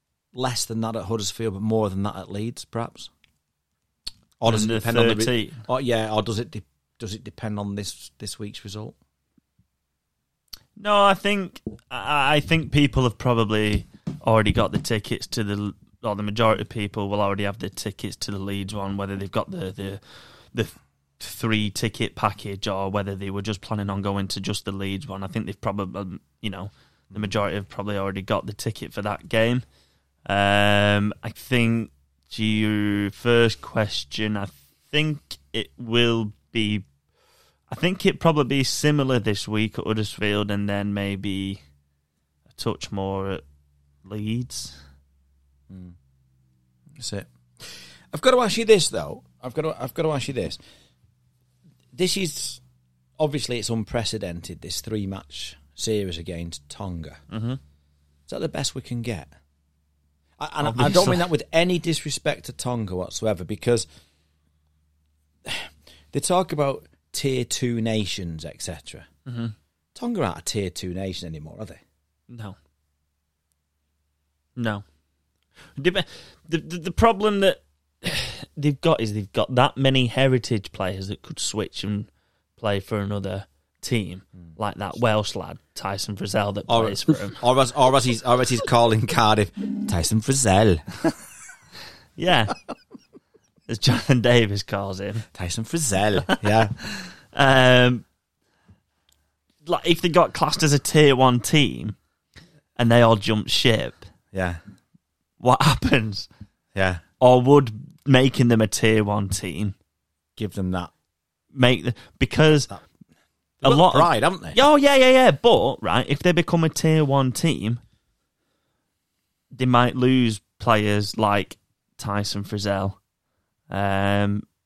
less than that at Huddersfield, but more than that at Leeds, perhaps. Or does And it the depend on the? re- 13. Or, yeah, or does it de- does it depend on this this week's result? No, I think I I think people have probably already got the tickets to the or the majority of people will already have the tickets to the Leeds one, whether they've got the the the three ticket package or whether they were just planning on going to just the Leeds one. I think they've probably you know the majority have probably already got the ticket for that game. Um, I think to your first question, I think it will be I think it probably be similar this week at Huddersfield, and then maybe a touch more at Leeds. That's it. I've got to ask you this though. I've got to I've got to ask you this. This is obviously it's unprecedented. This three match series against Tonga. Mm-hmm. Is that the best we can get? I, and I don't Obviously. mean that with any disrespect to Tonga whatsoever, because they talk about tier two nations, etc. Mm-hmm. Tonga aren't a tier two nation anymore, are they? No, no. Dep- The, the the problem that they've got is they've got that many heritage players that could switch and play for another team, like that Welsh lad Tyson Frizzell that Or, plays for him. or as or as he's or as he's calling Cardiff, Tyson Frizzell. Yeah, as Jonathan Davis calls him. Tyson Frizzell. Yeah. um, like if they got classed as a tier one team and they all jumped ship, Yeah. what happens? Yeah. Or would making them a tier one team Give them that. make the, because That- a lot of, pride, haven't they? Yeah, oh yeah yeah yeah but right if they become a tier one team, they might lose players like Tyson Frizzell. Um,